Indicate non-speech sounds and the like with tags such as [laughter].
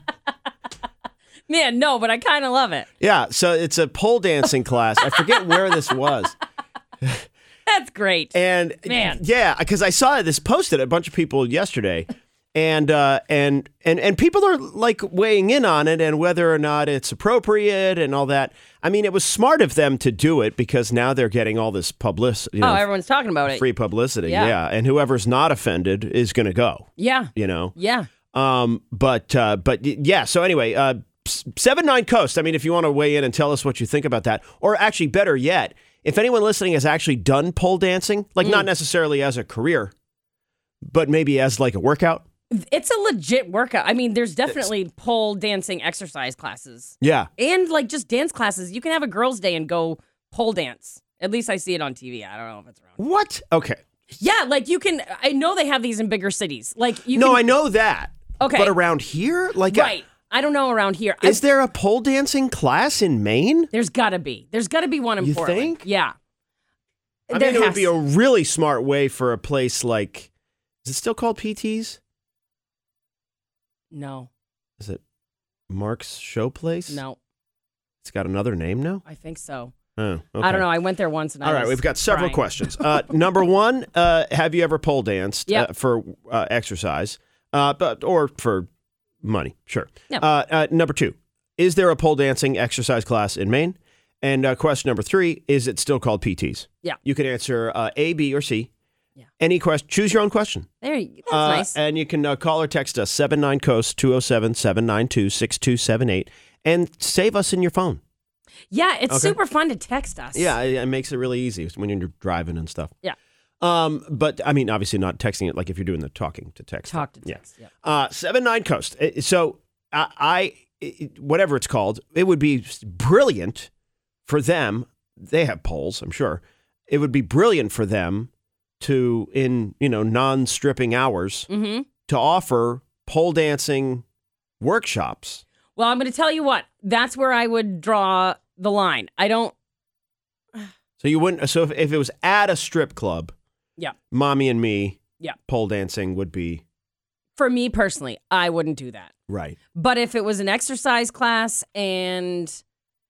Man, no, but I kind of love it. yeah, so it's a pole dancing class. I forget where this was. That's great. And [laughs] Man. yeah, because I saw this posted a bunch of people yesterday, and uh, and and and people are like weighing in on it and whether or not it's appropriate and all that. I mean, it was smart of them to do it because now they're getting all this publicity, you oh, know, everyone's talking about it. free publicity. Yeah. and whoever's not offended is going to go. Yeah. You know. Yeah. Um, but uh, but y- yeah. So anyway, uh, seven nine coast. I mean, if you want to weigh in and tell us what you think about that, or actually, better yet, if anyone listening has actually done pole dancing, like Mm. not necessarily as a career, but maybe as like a workout. It's a legit workout. I mean, there's definitely pole dancing exercise classes Yeah. and like just dance classes. You can have a girls' day and go pole dance. At least I see it on TV. I don't know if it's wrong. What? Okay. Yeah, like you can. I know they have these in bigger cities. Like you. no, can, I know that. Okay. But around here, like, uh, Right. I don't know around here. I- is there a pole dancing class in Maine? there's gotta be. There's gotta be one in You Portland. think? Yeah. I There mean, it would has be a really smart way for a place like. Is it still called PT's? no, Is it Mark's Showplace? no. It's got another name now. I think so. Oh, I don't know. I went there once and I All right, was we've got several crying. questions. Uh, number [laughs] one, uh, have you ever pole danced Yep. uh, for uh, exercise, uh, but or for money? Sure. No. Uh, uh, number two, is there a pole dancing exercise class in Maine? And uh, question number three, is it still called PTs? Yeah. You can answer uh, A, B, or C. Yeah. Any question? Choose your own question. There you That's Uh, nice. And you can uh, call or text us 79 Coast 207 792 6278 and save us in your phone. yeah, it's okay. super fun to text us. Yeah, it, it makes it really easy when you're driving and stuff. Yeah. Um, but I mean, obviously not texting it like if you're doing the talking to text. Talk to Yeah. text. Yeah. Uh, seven nine coast. Uh, So I, I it- whatever it's called, it would be brilliant for them. They have polls, I'm sure. It would be brilliant for them to, in you know, non-stripping hours, Mm-hmm. to offer pole dancing workshops. Well, I'm going to tell you what. That's where I would draw the line. I don't. So you wouldn't. So if, if it was at a strip club, Yeah. mommy and me, Yeah. pole dancing would be For me personally, I wouldn't do that. right. But if it was an exercise class and